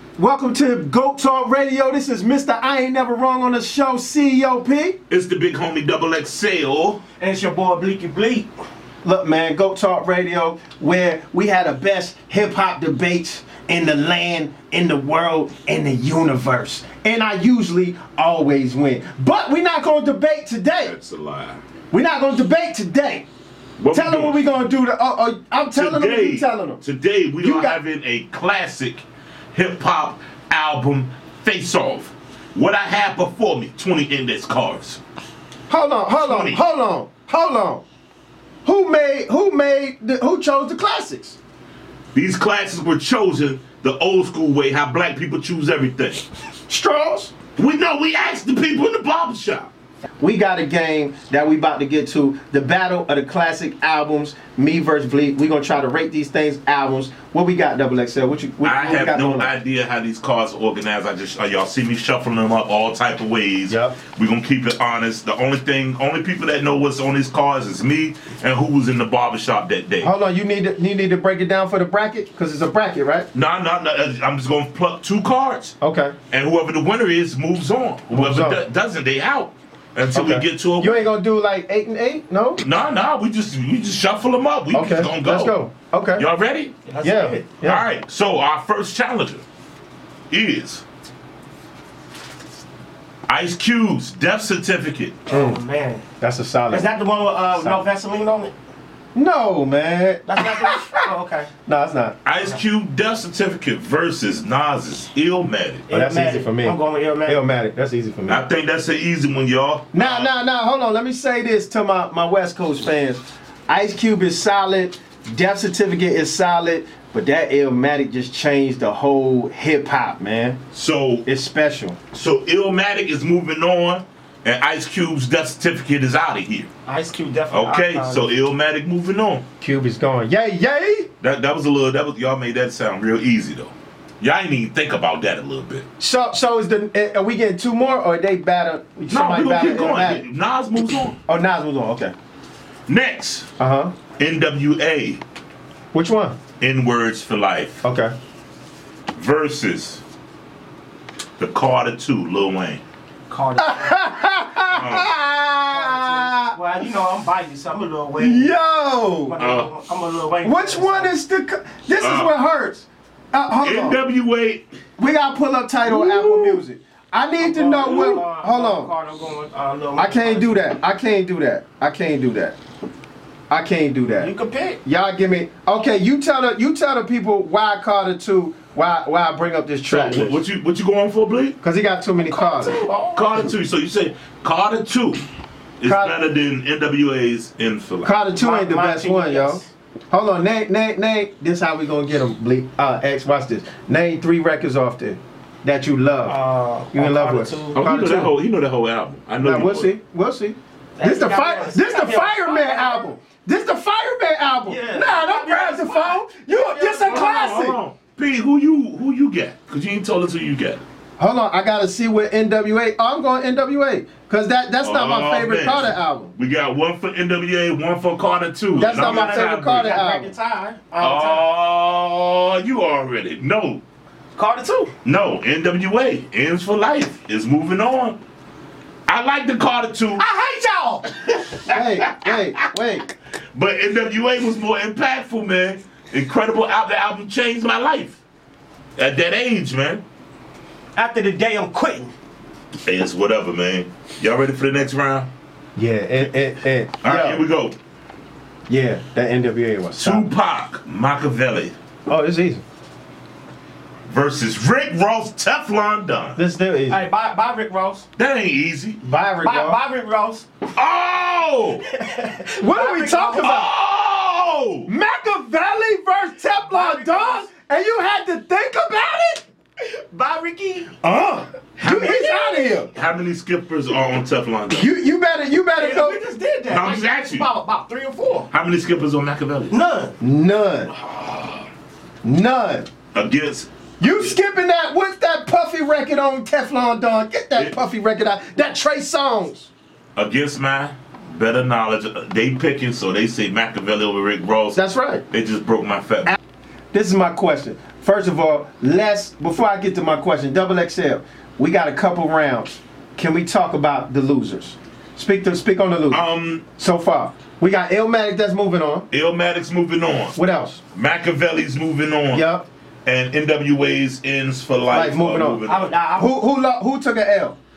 Welcome to Goat Talk Radio. This is Mr. I Ain't Never Wrong on the show, E COP. It's the big homie double XL. And it's your boy Bleaky Bleak. Look, man, Goat Talk Radio, where we had the best hip hop debates in the land, in the world, in the universe. And I usually always win. But we're not going to debate today. That's a lie. We're not going to debate today. What Tell them what we're going to do. to- uh, uh, I'm telling them what today, you telling them. Today we You are got- having a classic hip hop album face off. What I have before me, 20 index cards. Hold on, hold on, 20. hold on, hold on. Who made, who made, the, who chose the classics? These classes were chosen the old school way, how black people choose everything. Straws? We know we asked the people in the barber shop. We got a game that we about to get to. The battle of the classic albums, me versus Bleak. We're gonna try to rate these things albums. What we got, double XL? What you what, I what we have got no going on? idea how these cars are organized. I just uh, y'all see me shuffling them up all type of ways. Yep. We're gonna keep it honest. The only thing, only people that know what's on these cars is me and who was in the barber shop that day. Hold on, you need to you need to break it down for the bracket? Cause it's a bracket, right? No, no, no. uh, I'm just gonna pluck two cards, Okay. and whoever the winner is moves on. Whoever on. do- doesn't, they out until okay. we get to a. You ain't gonna do like eight and eight? No? nah, nah. We just we just shuffle them up. We Okay. just gonna go. Let's go. Okay. Y'all ready? yeah. yeah. All right. So our first challenger is Ice Cube's death certificate. Mm. Oh man. That's a solid. Is that the one with uh, no Solid. Vaseline on it? no, man. That's not the Oh, okay. No, it's not. Ice Cube death certificate versus Nas's Illmatic. Oh, that's Illmatic. easy for me. I'm going with Illmatic. Illmatic. That's easy for me. I think that's an easy one, y'all. Now, now, now, hold on. Let me say this to my, my West Coast fans. Ice Cube is solid. Death Certificate is solid. But that Illmatic just changed the whole hip hop, man. So It's special. So Illmatic is moving on, and Ice Cube's death certificate is out of here. Ice Cube definitely. Okay, icon. so Illmatic moving on. Cube is gone. Yay, yay! That that was a little. That was y'all made that sound real easy though. Y'all ain't even think about that a little bit. So, so is the eh, are we getting two more or they No, batter? we Somebody gonna batter keep Illmatic? going. Nas moves on. Oh, Nas was on. Okay. Next, Uh huh. N.W.A. Which one? In Words for Life Okay. versus the Carter Two, Lil Wayne. Carter. Ah! well, you know I'm biased. So I'm a little way. Yo! I'm, a- I'm a little way. Which one is the? co- This is Uh. what hurts. Uh, hold on. N.W.A. We gotta pull up title on Apple Music. I need to know what. Hold on. Carter, Uh, I'm going with, uh, Lil I Wayne. can't do that. I can't do that. I can't do that. I can't do You that. can pick. Y'all give me. Okay, you tell the you tell the people why Carter two. Why why I bring up this track? What, what you what you going for, Bleak? Cause he got too many Carter. Oh, Carter Two. So you say Carter Two is Carter- better than N.W.A.'s In for Life. Carter two My- ain't the my best opinion, one, yo. yes. Hold on, name name name. This how we gonna get them. Bleak. Uh, X, watch this. Name three records off there that you love. Uh, you in uh, love Carter with. two. Oh, he Carter know that two. whole he know that whole album. I know. Now, he we'll know see. it. We'll see. This the gotta be fire. on- This the gotta be on fireman fire. album. This the fireman album. Yeah. Nah, don't grab the phone. You, this a Hold on, hold classic. on. P, who you who you got? Cause you ain't told us who you got. Hold on, I gotta see what NWA. Oh, I'm going NWA because that that's not Oh, my favorite man. Carter album. We got one for NWA, one for Carter Two. That's And not I'm my gonna favorite tie with- Carter I album. break the tie. all the uh, time. Oh, you already no Carter two. no NWA ends for life is moving on. I like the Carter Two, I hate y'all. Wait, wait, wait. but NWA was more impactful, man. Incredible album. The album changed my life at that age, man. After the day, I'm quitting. Hey, it's whatever, man. Y'all ready for the next round? Yeah, and and, and All right, yo, here we go. yeah, that NWA was. solid. Tupac Machiavelli Oh, it's easy. versus Rick Ross Teflon Don. This still easy. Hey, bye, bye, Rick Ross. That ain't easy. Byron, Bye, dog. bye, Rick Ross. Oh! what are we talking about? Oh! Machiavelli versus Teflon Byron Don, Ross. and you had to think about it. Bye, Ricky. Uh, you, he's out of here. How many skippers are on Teflon? Though? You you better you better Yeah, we know just did that. I'm Like, just at you. About, about three or four. How many skippers on Machiavelli? None. none, none. Against You skipping that? What's that puffy record on Teflon Don? Get that Yeah. puffy record out. That Trey Songs. against my better knowledge, uh, they picking so they say Machiavelli over Rick Ross. That's right. They just broke my fat. This is my question. First of all, let's before I get to my question, double XL. We got a couple rounds. Can we talk about the losers? Speak to speak on the losers. Um, so far, we got Illmatic that's moving on. Illmatic's moving on. What else? Machiavelli's moving on. Yup. And NWA's ends for life. Like moving are on. moving I, would- I, I, Who who lo- who took a L?